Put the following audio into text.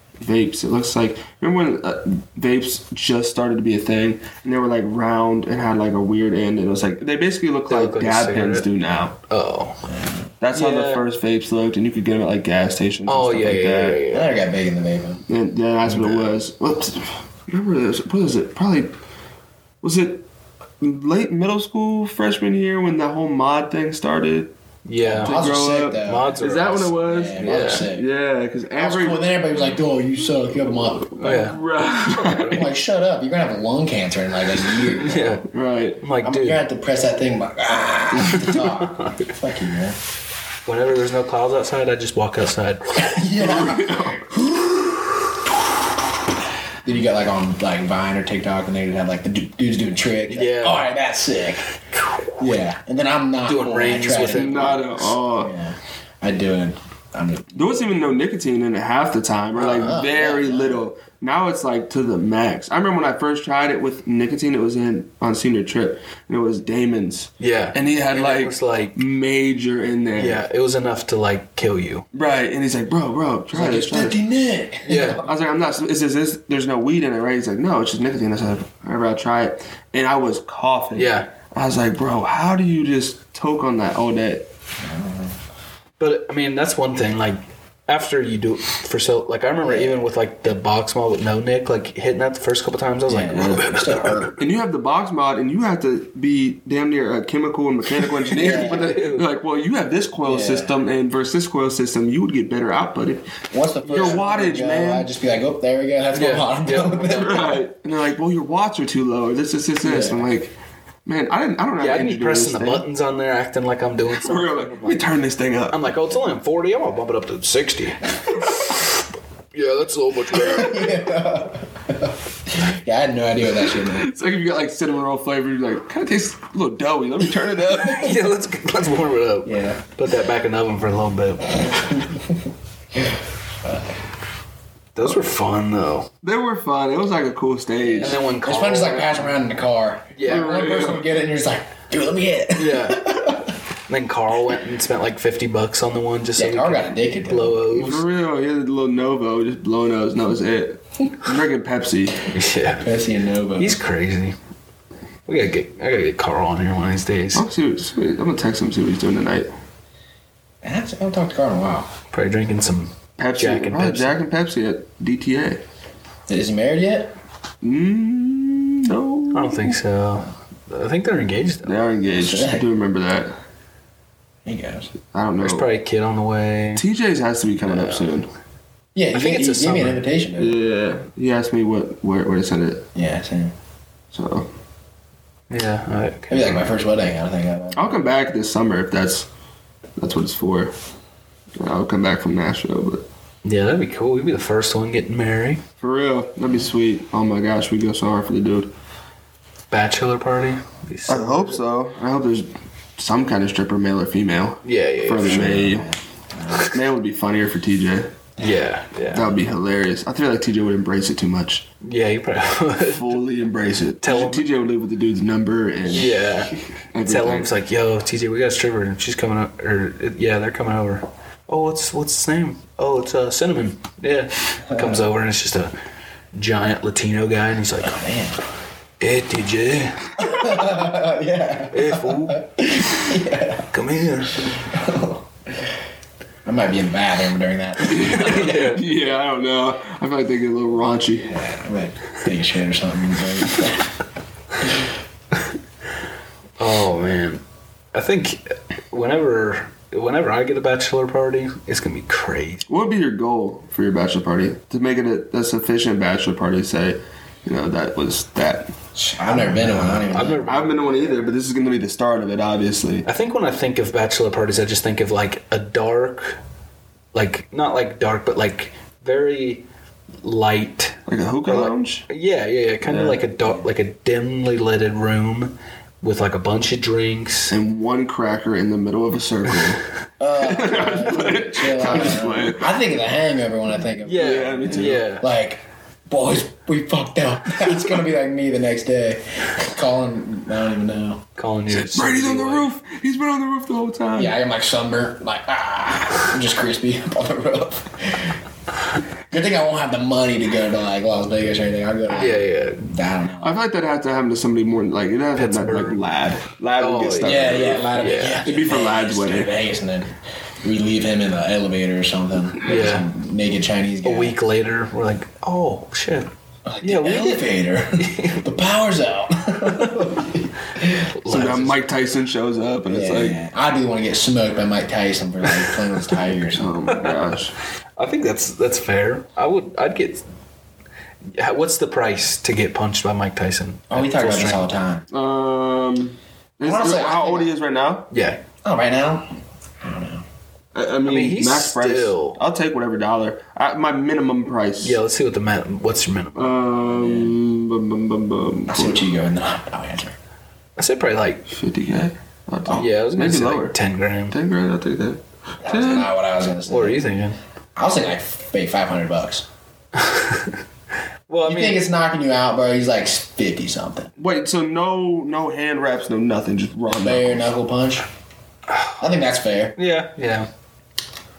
vapes. It looks like remember when uh, vapes just started to be a thing, and they were like round and had like a weird end, and it was like they basically look They like look like a dab pens cigarette. do now. Oh, That's how the Yeah. first vapes looked, and you could get them at like gas stations. oh and yeah, stuff yeah, like yeah, that. yeah, I never got big in the vapor. And yeah, that's what it was. What, remember this? What is it? Probably was it late middle school freshman year when the whole mod thing started. yeah. To Mods are grow sick, up. though. Mods Is are that what it awesome. was? Yeah, mods Yeah. are sick. Yeah, because That's every cool. Then everybody was like, "Oh, you suck. You have a mop." Oh, yeah, right, I'm like, "Shut up. You're gonna have lung cancer in like a year." yeah. right. I'm like, I'm dude, gonna have to press that thing like ah, to talk. Fuck you, man. whenever there's no clouds outside, I just walk outside. Yeah. then you got like on like Vine or TikTok, and they would have like the du- dudes doing tricks. Like, Yeah. All right, that's sick. Yeah. And then I'm not Doing going to rings try with to- it. Not at all. Yeah. I do it. I'm just, There wasn't even no nicotine in it half the time, or like Uh-huh. very Yeah. little. Now it's like to the max. I remember when I first tried it with nicotine. It was in on senior trip, and it was Damon's. Yeah, and he had it like, was like, major in there. yeah, it was enough to like kill you. right. And he's like, bro, bro, try like, this. it's Try this. 50 nick. Yeah, I was like, I'm not. It says this, there's no weed in it, right? He's like, no, it's just nicotine. I said, whenever I try it, and I was coughing. Yeah. I was like, bro, how do you just toke on that all day? but I mean, that's one thing. Like after you do it for so, like I remember even with like the box mod with no nick, like hitting that the first couple times, I was like, It still hurt. And you have the box mod, and you have to be damn near a chemical and mechanical engineer. Yeah. But they- they're like, well, you have this coil Yeah. system, and versus this coil system, you would get better output. If, Once the first Your one wattage, go, man. I'd just be like, oh, there we go. That's Yeah, yeah. what I'm yeah. done with it. right. And they're like, well, your watts are too low, or this, this, this, this. Yeah. I'm like, man, I didn't. I don't know. yeah, how I to be engineer pressing this the thing. buttons on there, acting like I'm doing something. We're like, let me turn this thing up. I'm like, oh, it's only on 40. I'm gonna bump it up to 60. yeah, that's a little much better. Yeah, I had no idea what that shit meant. It's like if you got like cinnamon roll flavor, you're like, kind of tastes a little doughy. Let me turn it up. yeah, let's let's warm it up. Yeah. Put that back in the oven for a little bit. Those were fun though. they were fun. It was like a cool stage. And then when It's Carl, fun just like pass around in the car. Yeah. Like, one person would get it, and you're just like, dude, let me get it. yeah. And then Carl went and spent like 50 bucks on the one just so Yeah, we Carl could got addicted to it. blow For real, he had a little Novo, just blow nose, and that was it. I'm drinking Pepsi. O's. Yeah. Pepsi and Nova. He's crazy. We gotta get I gotta get Carl on here one of these days. I'm, serious. I'm gonna text him see what he's doing tonight. I haven't talked to Carl in a while. Probably drinking some. Pepsi, Jack and probably Pepsi. Jack and Pepsi at DTA. Is he married yet? Mm, no, I don't think so. I think they're engaged they though. are engaged. I do remember that. He goes. I don't know. There's probably a kid on the way. TJ's has to be coming up soon. Yeah, you think gave- it's you a gave me an summer. invitation. dude. Yeah, he asked me what where, where to send it. Yeah, it's him. So Yeah. all right, It'd okay. be like my first wedding. I don't think I I'll come back this summer if that's that's what it's for. I'll come back from Nashville, but Yeah, that'd be cool. We'd be the first one getting married. for real, that'd be sweet. Oh my gosh, we go so hard for the dude. Bachelor party. I hope so. I hope there's some kind of stripper, male or female. Yeah, yeah, yeah, From for sure. May. Man would be funnier for TJ. Yeah, That yeah. would be hilarious. I feel like TJ would embrace it too much. Yeah, you probably would. Fully embrace it. Tell him- TJ would live with the dude's number and Yeah. everything. Tell him it's like, yo, TJ, we got a stripper and she's coming up or uh, yeah, they're coming over. Oh, what's what's his name? Oh, it's uh, Cinnamon. Yeah. Comes over and it's just a giant Latino guy and he's like, Man. Hey TJ, yeah. hey fool. Come here. I might be in the bathroom during that. Yeah, I don't know. I feel like they get a little raunchy. I might take a shit or something. Oh man. I think whenever whenever I get a bachelor party, it's gonna be crazy. What would be your goal for your bachelor party? To make it a, a sufficient bachelor party, say, you know, that was that. I've never been to one. I don't even I've know. never I haven't been to one either, but this is going to be the start of it, obviously. I think when I think of bachelor parties, I just think of like a dark, like not like dark, but like very light. Like a hookah lounge? Yeah, yeah, yeah. Kind of Yeah. like a dark, like a dimly lighted room with like a bunch of drinks. And one cracker in the middle of a circle. Uh, Chill out. I'm just playing. I think of the hangover when I think of Yeah, Yeah, me too. Yeah, like boys we fucked up it's gonna be like me the next day calling i don't even know calling you. Brady's on the roof. He's been on the roof the whole time. yeah i'm like sunburnt like ah i'm just crispy up on the roof good thing i won't have the money to go to like las vegas or anything i'll go to like, Yeah, yeah. i don't know I feel like that had to happen to somebody more like it had to happen to, like Pittsburgh. lad. Lad Oh, would get stuck. yeah yeah, Lad- Yeah. yeah. It'd be for Lad's Just go to wedding. vegas and then we leave him in the elevator or something Yeah. Some naked chinese guy A week later, we're like, oh shit, like, Yeah, yeah we the did- elevator the power's out So now Mike Tyson shows up and it's like, Yeah. I do want to get smoked by Mike Tyson for like playing with his tigers. oh my gosh. I think that's that's fair. I would. I'd get. Yeah, What's the price to get punched by Mike Tyson? Oh, we talk about this all the time. Um, is- Honestly, I how think- old he is right now? Yeah. Oh, right now? I, I mean, he's max price. still- I'll take whatever dollar. I, my minimum price. Yeah. Let's see what the min- What's your minimum? Um, bum, bum, bum, bum. I'll see what you go and then I'll, I'll answer. I said probably like. 50k. I'll take- Yeah, I was gonna maybe say lower. like ten grand. 10 grand, I'll take that. That was 10? not what I was gonna say. What are you thinking? I was thinking like pay five hundred bucks. Well, I You mean, think it's knocking you out, bro? He's like fifty something. Wait, so no no hand wraps, no nothing, just raw Bare knuckles. knuckle punch. I think that's fair. yeah, yeah.